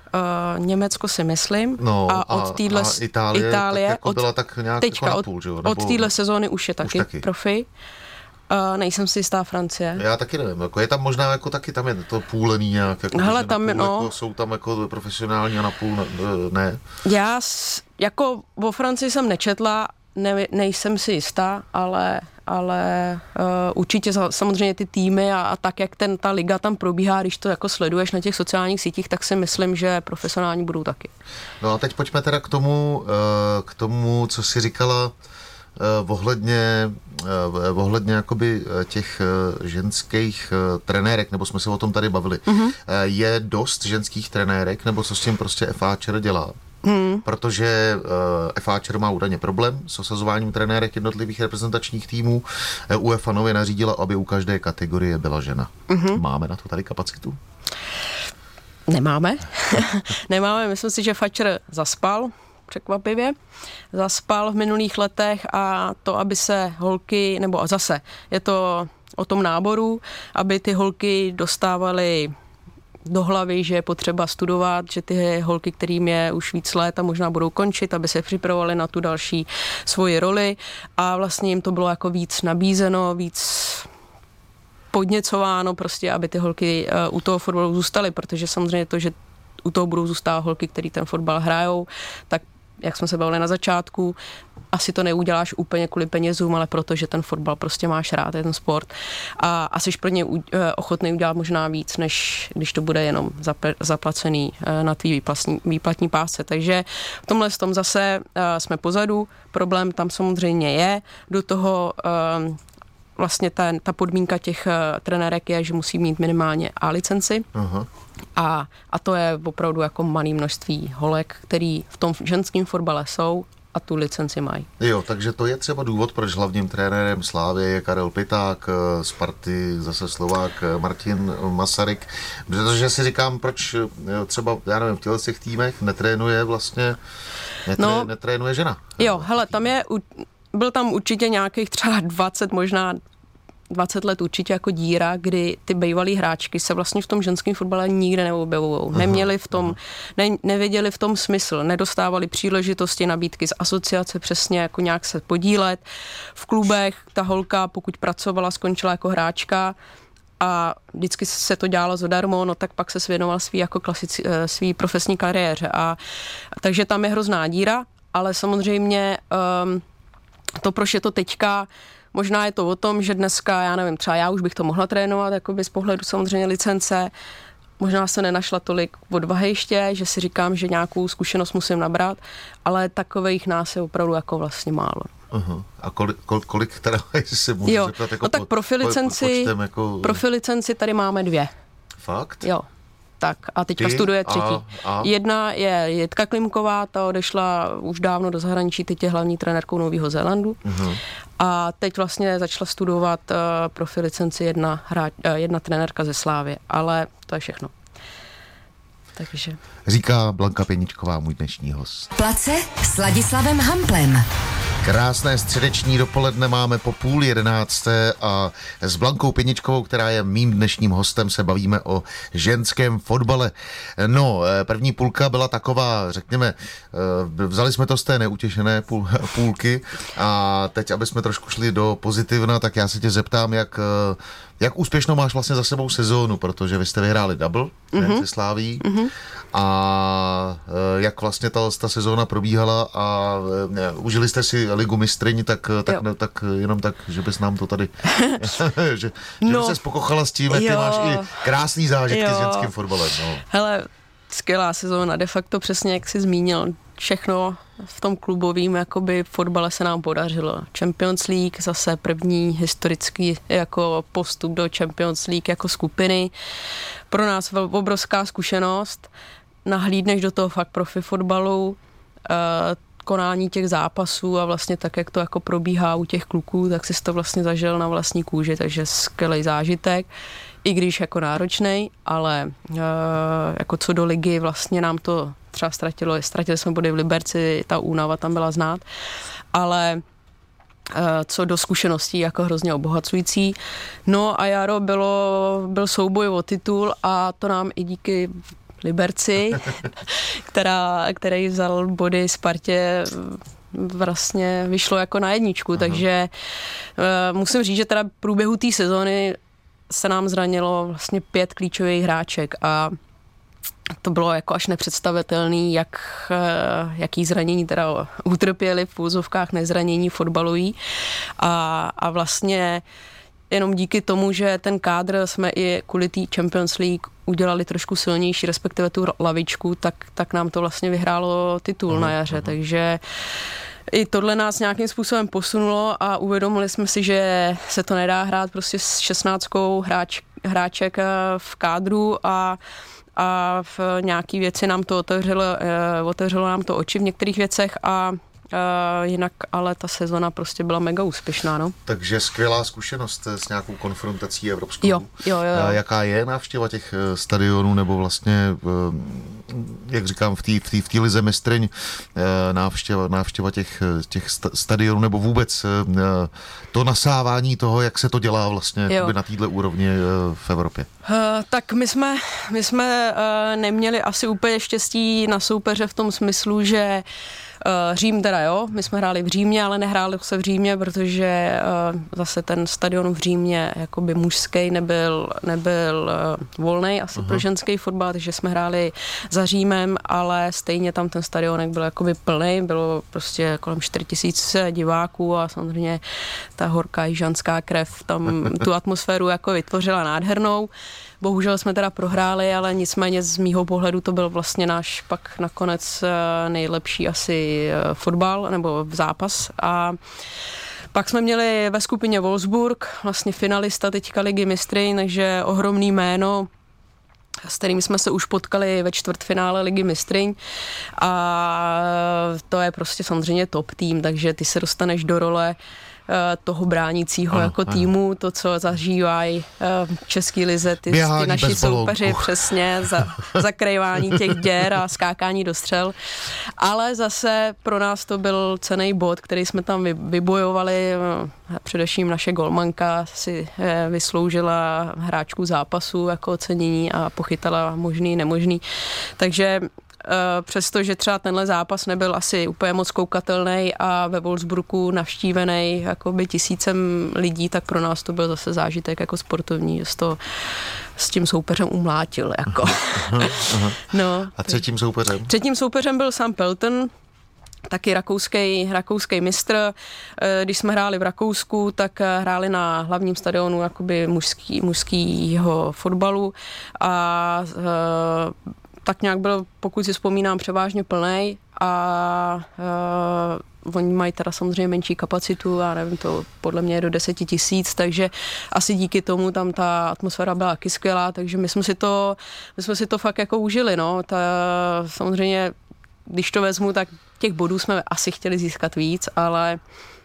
Uh, Německo si myslím. No, a od téhle a Itálie, Itálie tak jako od, byla tak nějak teďka jako od, napůl, že jo? od Nebo- téhle sezóny už je taky, taky. profi. Uh, nejsem si jistá Francie. Já taky nevím, jako je tam možná jako taky tam je to půlený nějak, jako, Hele, tam napůl, no. jako, jsou tam jako profesionální a napůl ne. ne. Já s, jako o Francii jsem nečetla, ne, nejsem si jistá, ale, ale uh, určitě samozřejmě ty týmy a, a tak, jak ten, ta liga tam probíhá, když to jako sleduješ na těch sociálních sítích, tak si myslím, že profesionální budou taky. No a teď pojďme teda k tomu, eh, k tomu, co si říkala eh, ohledně, eh, ohledně jakoby těch eh, ženských eh, trenérek, nebo jsme se o tom tady bavili. Mhm. Mm-hmm. Je dost ženských trenérek, nebo co s tím prostě FAČR dělá? Hmm. protože uh, FAČR má údajně problém s osazováním trenérek jednotlivých reprezentačních týmů. UEFA nově nařídila, aby u každé kategorie byla žena. Hmm. Máme na to tady kapacitu? Nemáme. Nemáme. Myslím si, že Fatscher zaspal překvapivě. Zaspal v minulých letech a to, aby se holky, nebo zase, je to o tom náboru, aby ty holky dostávaly do hlavy, že je potřeba studovat, že ty holky, kterým je už víc let a možná budou končit, aby se připravovali na tu další svoji roli. A vlastně jim to bylo jako víc nabízeno, víc podněcováno prostě, aby ty holky uh, u toho fotbalu zůstaly, protože samozřejmě to, že u toho budou zůstávat holky, který ten fotbal hrajou, tak jak jsme se bavili na začátku, asi to neuděláš úplně kvůli penězům, ale protože ten fotbal prostě máš rád, je ten sport. A, asi jsi pro ně eh, ochotný udělat možná víc, než když to bude jenom zaplacený eh, na tvý výplatní, výplatní pásce. Takže v tomhle tom zase eh, jsme pozadu. Problém tam samozřejmě je. Do toho vlastně ta, ta podmínka těch trenérek je, že musí mít minimálně A licenci. Aha. A, a to je opravdu jako malé množství holek, který v tom ženském fotbale jsou a tu licenci mají. Jo, takže to je třeba důvod, proč hlavním trenérem Slávy je Karel Piták, eh, Sparty zase Slovák eh, Martin Masaryk, protože si říkám, proč eh, třeba, já nevím, v těch týmech netrénuje vlastně, netré, no, netrénuje žena. Jo, hele, tam je, byl tam určitě nějakých třeba 20, možná 20 let určitě jako díra, kdy ty bývalí hráčky se vlastně v tom ženském fotbale nikde neobjevují. Neměli v tom, ne, nevěděli v tom smysl, nedostávali příležitosti, nabídky z asociace přesně jako nějak se podílet. V klubech ta holka, pokud pracovala, skončila jako hráčka, a vždycky se to dělalo zadarmo, no tak pak se svěnoval svý jako klasici, eh, svý profesní kariéře. A, takže tam je hrozná díra, ale samozřejmě um, to, proč je to teďka, Možná je to o tom, že dneska, já nevím, třeba já už bych to mohla trénovat, jako z pohledu samozřejmě licence, možná se nenašla tolik odvahy ještě, že si říkám, že nějakou zkušenost musím nabrat, ale takových nás je opravdu jako vlastně málo. Uh-huh. A kolik, kolik, kolik teda, jestli se můžu jo. zeptat, jako no tak profilicenci, po, jako... profilicenci tady máme dvě. Fakt? Jo tak a teďka Ty studuje třetí. A, a? Jedna je Jitka Klimková, ta odešla už dávno do zahraničí, teď je hlavní trenérkou Nového Zélandu. Uh-huh. A teď vlastně začala studovat uh, profi licenci jedna, hra, uh, jedna trenérka ze Slávy, ale to je všechno. Takže. Říká Blanka Pěničková, můj dnešní host. Place s Ladislavem Hamplem. Krásné středeční dopoledne máme po půl jedenácté a s Blankou Pěničkovou, která je mým dnešním hostem, se bavíme o ženském fotbale. No, eh, první půlka byla taková, řekněme, eh, vzali jsme to z té neutěšené půl, půlky a teď, aby jsme trošku šli do pozitivna, tak já se tě zeptám, jak eh, jak úspěšnou máš vlastně za sebou sezónu, protože vy jste vyhráli double mm-hmm. se Sláví mm-hmm. a e, jak vlastně ta, ta sezóna probíhala a ne, užili jste si ligu mistryň, tak, tak, ne, tak jenom tak, že bys nám to tady, že, že no, se spokochala s tím, jak ty máš i krásný zážitky jo. s ženským fotbalem. No. Hele, skvělá sezóna, de facto přesně jak jsi zmínil, všechno v tom klubovém jakoby fotbale se nám podařilo. Champions League zase první historický jako postup do Champions League jako skupiny. Pro nás obrovská zkušenost. Nahlídneš do toho fakt profi fotbalu, eh, konání těch zápasů a vlastně tak, jak to jako probíhá u těch kluků, tak si to vlastně zažil na vlastní kůži, takže skvělý zážitek i když jako náročný, ale uh, jako co do ligy vlastně nám to třeba ztratilo, ztratili jsme body v Liberci, ta únava tam byla znát, ale uh, co do zkušeností jako hrozně obohacující. No a Jaro bylo, byl souboj o titul a to nám i díky Liberci, která, který vzal body Spartě vlastně vyšlo jako na jedničku, Aha. takže uh, musím říct, že teda průběhu té sezóny se nám zranilo vlastně pět klíčových hráček a to bylo jako až nepředstavitelný, jak, eh, jaký zranění teda utrpěli v půzovkách nezranění fotbalují a, a vlastně jenom díky tomu, že ten kádr jsme i kvůli té Champions League udělali trošku silnější, respektive tu lavičku, tak, tak nám to vlastně vyhrálo titul uh-huh, na jaře, uh-huh. takže i tohle nás nějakým způsobem posunulo a uvědomili jsme si, že se to nedá hrát prostě s 16 hráč, hráček eh, v kádru a a v nějaký věci nám to otevřelo, eh, otevřelo nám to oči v některých věcech a Uh, jinak ale ta sezona prostě byla mega úspěšná, no. Takže skvělá zkušenost s nějakou konfrontací evropskou. Jo, jo, jo. jo. Jaká je návštěva těch stadionů, nebo vlastně, jak říkám, v té v v lize mistryň návštěva, návštěva těch, těch stadionů, nebo vůbec to nasávání toho, jak se to dělá vlastně na této úrovni v Evropě? Uh, tak my jsme, my jsme uh, neměli asi úplně štěstí na soupeře v tom smyslu, že Uh, Řím teda jo, my jsme hráli v Římě, ale nehráli se v Římě, protože uh, zase ten stadion v Římě jakoby mužský nebyl, nebyl uh, volný asi uh-huh. pro ženský fotbal, takže jsme hráli za Římem, ale stejně tam ten stadionek byl jakoby plný, bylo prostě kolem 4000 diváků a samozřejmě ta horká jižanská krev tam tu atmosféru jako vytvořila nádhernou. Bohužel jsme teda prohráli, ale nicméně z mýho pohledu to byl vlastně náš pak nakonec eh, nejlepší asi eh, fotbal nebo zápas. A pak jsme měli ve skupině Wolfsburg, vlastně finalista teďka ligy mistry, takže ohromný jméno, s kterým jsme se už potkali ve čtvrtfinále ligy mistryň a to je prostě samozřejmě top tým, takže ty se dostaneš do role Eh, toho bránícího ano, jako týmu, to, co zažívají eh, v český lize, ty, ty naši soupeři přesně, za, zakrývání těch děr a skákání do střel. Ale zase pro nás to byl cený bod, který jsme tam vybojovali. Eh, především naše golmanka si vysloužila hráčku zápasu jako ocenění a pochytala možný, nemožný. Takže Eh, přestože třeba tenhle zápas nebyl asi úplně moc koukatelný a ve Wolfsburgu navštívený jakoby tisícem lidí, tak pro nás to byl zase zážitek jako sportovní, že to s tím soupeřem umlátil. Jako. no, a třetím soupeřem? Třetím soupeřem byl Sam Pelton, taky rakouský, rakouský mistr. Eh, když jsme hráli v Rakousku, tak eh, hráli na hlavním stadionu jakoby mužský, mužskýho fotbalu a tak nějak byl, pokud si vzpomínám, převážně plný a uh, oni mají teda samozřejmě menší kapacitu, já nevím, to podle mě je do deseti tisíc, takže asi díky tomu tam ta atmosféra byla taky skvělá, takže my jsme si to, my jsme si to fakt jako užili, no, ta, samozřejmě, když to vezmu, tak těch bodů jsme asi chtěli získat víc, ale